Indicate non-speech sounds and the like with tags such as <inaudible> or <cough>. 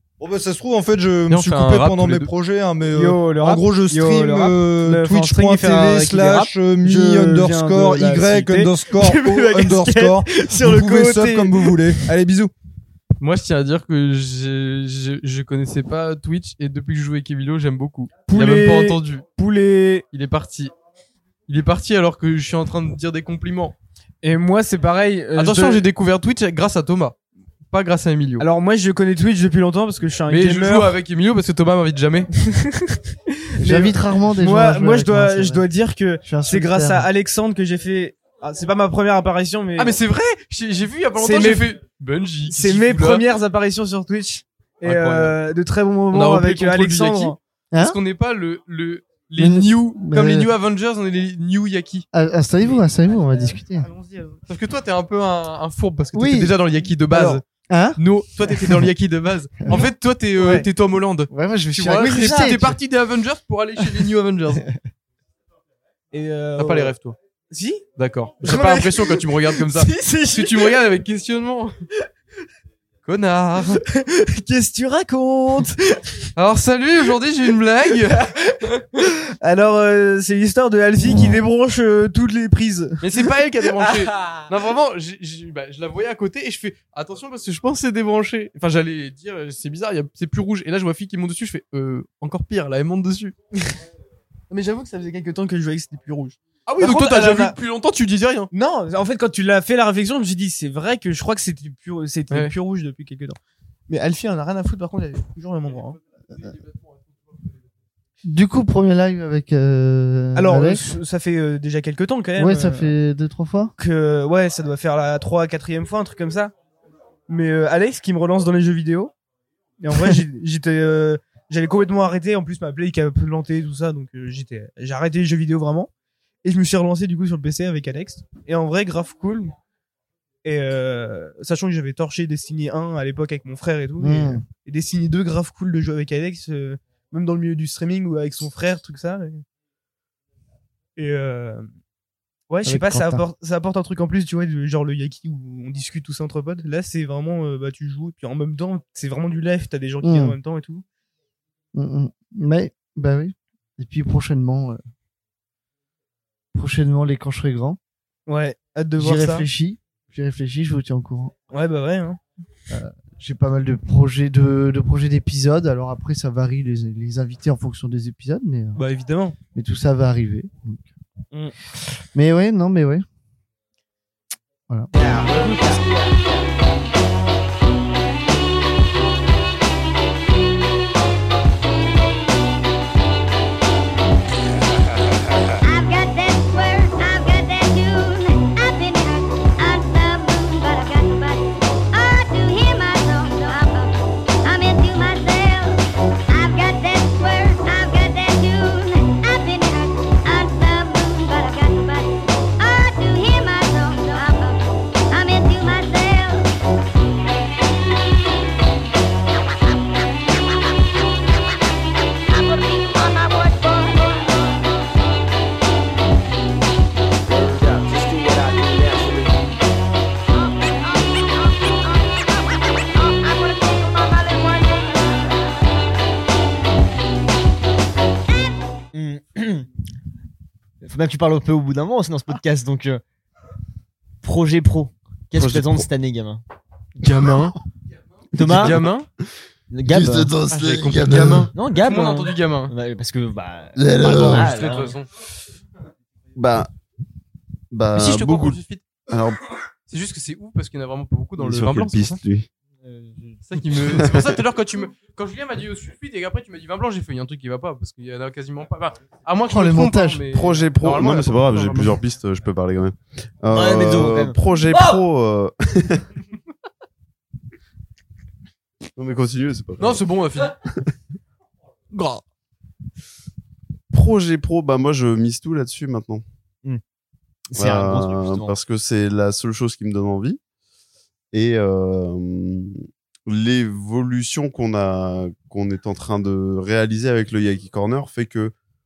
Oh bah ça se trouve en fait je Et me on suis fait un coupé rap pendant tous les mes deux. projets hein, mais euh, Yo, le en rap. gros je Yo, stream le rap. euh, Le French String qui fait un- twitch.tv qui fait des slash euh, raps. mi Je viens de underscore la y citer. underscore <laughs> J'ai vu o la casquette <laughs> underscore sur vous le pouvez sub côté. comme vous voulez allez bisous Moi, je tiens à dire que je, je, je connaissais pas Twitch et depuis que je joue avec Emilio, j'aime beaucoup. Il a Poulet. même pas entendu. Poulet. Il est parti. Il est parti alors que je suis en train de dire des compliments. Et moi, c'est pareil. euh, Attention, je- j'ai découvert Twitch grâce à Thomas, pas grâce à Emilio. Alors moi, je connais Twitch depuis longtemps parce que je suis un Mais je gamer. joue avec Emilio parce que Thomas <laughs> m'invite jamais. J'invite rarement des gens à Moi, jouer moi je avec moi, dois, c'est je vrai. dois dire que un c'est solitaire. grâce à Alexandre que j'ai fait. Ah, c'est pas ma première apparition, mais. Ah mais c'est vrai, j'ai j'ai vu il y a pas C'est longtemps, j'ai mes- fait Bungie. qu'est-ce C'est qu'il mes fout là premières apparitions sur Twitch. Et Incroyable. euh, de très bons On a moments repris avec euh, le contrôle du Yaki. Alexandre. Parce qu'on n'est pas le le les Hein Mais- new mais- comme les new Avengers, on est les new Yaki. Ah, Installez-vous, installez-vous, on va discuter. Sauf que toi t'es un peu un, un fourbe parce que Oui. t'étais déjà dans le Yaki de base. Alors, hein Nous, toi t'étais euh, dans le Yaki <laughs> de base. En fait toi t'es euh, t'es Tom Holland. Ouais, moi je me Tu suis vois, t'es- incrusté. t'es parti des Avengers pour aller chez les new Avengers. <laughs> Et euh, T'as pas les rêves toi. Si. <laughs> D'accord. J'ai pas l'impression quand tu me regardes comme ça. Si, si, Parce que tu me regardes <laughs> avec questionnement. Connard. Qu'est-ce que tu racontes Alors salut, aujourd'hui j'ai une blague. Alors euh, c'est l'histoire de Alfie qui débranche euh, toutes les prises. Ah. Mais c'est pas elle qui <laughs> a <laughs> débranché. non, vraiment, j'ai- j'ai- bah, je la voyais à côté et je fais attention parce que je pense que c'est débranché. Enfin, j'allais dire, euh, c'est bizarre, il y a- c'est plus rouge. Et là, je vois fille qui monte dessus, je fais euh, encore pire, là, elle monte dessus. Mais j'avoue que ça faisait quelques temps que je voyais que c'était plus rouge. Ah oui, donc toi, t'as déjà vu depuis longtemps, tu disais rien. Non, en fait, quand tu l'as fait la réflexion, je me suis dit, c'est vrai que je crois que c'était plus, c'était Ouais. plus rouge depuis quelques temps. Mais Alfie en a rien à foutre, par contre, elle est toujours au même endroit. hein. Du coup, premier live avec. euh, Alors, bah Alex. euh, ça fait euh, déjà quelques temps quand même. Ouais, ça euh, fait deux, trois fois. que ouais, ça doit faire la 3 4 fois un truc comme ça. Mais euh, Alex qui me relance dans les jeux vidéo. Et <laughs> en vrai, j'ai- j'étais euh, j'avais complètement arrêté en plus ma play qui a planté tout ça donc euh, j'étais j'ai arrêté les jeux vidéo vraiment et je me suis relancé du coup sur le PC avec Alex et en vrai grave cool. Et euh, sachant que j'avais torché Destiny 1 à l'époque avec mon frère et tout Mm. et, et Destiny 2 grave cool de jouer avec Alex euh, même dans le milieu du streaming ou avec son frère tout ça. Et, et, euh, Ouais, je sais Avec pas, ça Quentin. apporte, ça apporte un truc en plus, tu vois, du- genre le yaki où on discute tous entre potes. Là, c'est vraiment, euh, bah, tu joues, et puis en même temps, c'est vraiment du live, t'as des gens qui Mm. viennent en même temps et tout. Mm, mm. Mais, bah oui. Et puis prochainement. euh, Prochainement, les quand je serai grand. Ouais, hâte de J'y voir ça. réfléchis. J'y réfléchis, je vous tiens au courant. Ouais, bah ouais, hein. Euh, J'ai pas mal de projets de, de projets d'épisodes. Alors après, ça varie les, les invités en fonction des épisodes, mais euh, Bah, évidemment. mais tout ça va arriver. donc. Mm. Mais ouais, non, mais ouais. Voilà. Mm. I've got that square, I've got that tune. I've been out on the moon, but I've got nobody oh, to hear my song. So I'm, I'm into myself. I've got that square, I've got that tune. I've been out on the moon, but I've got nobody oh, to hear my song. So I'm, I'm into myself. I'm gonna be on my watch, boy. Just do what I do naturally. hein. <clears throat> Faut même que tu parles un peu au bout d'un moment, sinon Ah. ce podcast. Donc, euh, projet pro. Qu'est-ce que tu Projet attends de pro. cette année, gamin Gamin. Thomas Gamin Gab. Juste dans ce- Ah, j'ai compris. gamin. Non, Gab. Tout le monde a hein. entendu gamin. Bah, parce que, bah. Et alors bah, bah, Enregistré, de là. toute façon. Bah. Bah. Mais si je te beaucoup. comprends tout de suite. Alors, C'est juste que c'est ouf parce qu'il y en a vraiment pas beaucoup dans il est le sur vin quelle blanc. c'est pour ça. piste, lui C'est ça qui me- c'est pour ça tout à l'heure quand tu me quand Julien m'a dit au sulfite et après tu m'as dit vin blanc j'ai fait il y a un truc qui va pas parce qu'il y en a quasiment pas Enfin, à moins que je Oh, me le trompe, montage. hein, mais- Projet pro. Normalement, Non, mais c'est pas grave, j'ai normalement. plusieurs pistes, je peux parler quand même. Euh, Ouais, mais donc, quand même. projet Oh pro. <laughs> euh, non, mais continue, c'est pas grave. non c'est bon on <laughs> a fini Gras. Projet pro, bah moi je mise tout là-dessus maintenant. Hmm. C'est un gros truc, justement. Euh, Parce que c'est la seule chose qui me donne envie. Et euh, l'évolution qu'on a, qu'on est en train de réaliser avec le Yaki Corner fait que